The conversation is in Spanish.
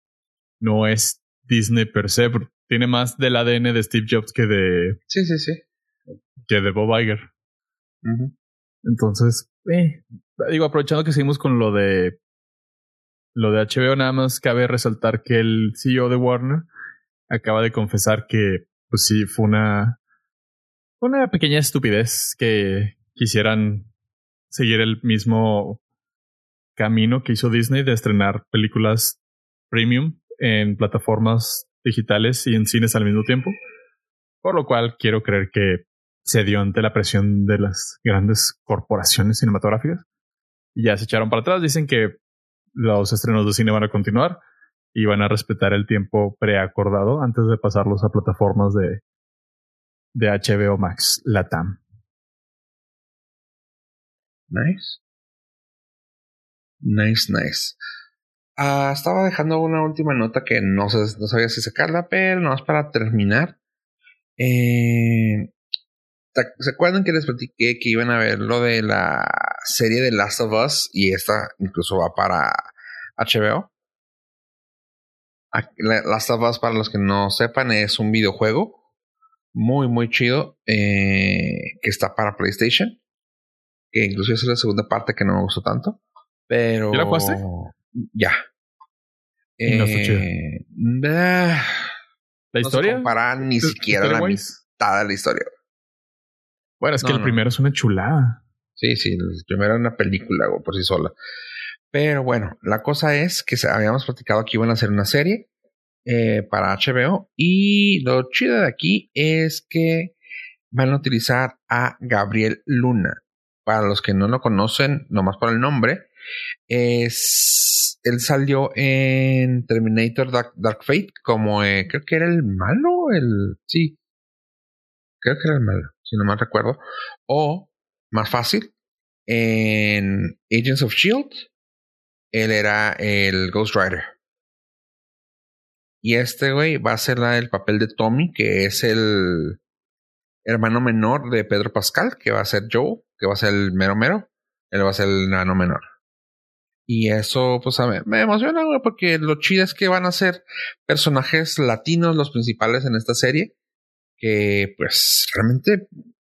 No es Disney per se. Tiene más del ADN de Steve Jobs que de... Sí, sí, sí. Que de Bob Iger. Entonces, eh, digo, aprovechando que seguimos con lo de lo de HBO, nada más cabe resaltar que el CEO de Warner acaba de confesar que, pues sí, fue una, una pequeña estupidez que quisieran seguir el mismo camino que hizo Disney de estrenar películas premium en plataformas digitales y en cines al mismo tiempo. Por lo cual quiero creer que se dio ante la presión de las grandes corporaciones cinematográficas. Y ya se echaron para atrás. Dicen que los estrenos de cine van a continuar y van a respetar el tiempo preacordado antes de pasarlos a plataformas de, de HBO Max Latam. Nice. Nice, nice. Ah, estaba dejando una última nota que no, sé, no sabía si sacarla, pero no es para terminar. Eh, ¿Se acuerdan que les platiqué que iban a ver lo de la serie de Last of Us y esta incluso va para HBO? Last of Us, para los que no sepan, es un videojuego muy, muy chido eh, que está para PlayStation. Que incluso es la segunda parte que no me gustó tanto. Pero. ¿Ya la jugaste? Ya. no eh, ¿La historia? No ni siquiera la mitad de la historia. Bueno, es que el primero es una chulada. Sí, sí, el primero era una película por sí sola. Pero bueno, la cosa es que habíamos platicado que iban a hacer una serie eh, para HBO y lo chido de aquí es que van a utilizar a Gabriel Luna. Para los que no lo conocen, nomás por el nombre, es él salió en Terminator Dark, Fate como eh, creo que era el malo, el sí, creo que era el malo si no mal recuerdo. O, más fácil, en Agents of Shield, él era el Ghost Rider. Y este güey va a ser del papel de Tommy, que es el hermano menor de Pedro Pascal, que va a ser Joe, que va a ser el mero mero. Él va a ser el hermano menor. Y eso, pues, a me emociona, güey, porque lo chido es que van a ser personajes latinos los principales en esta serie que pues realmente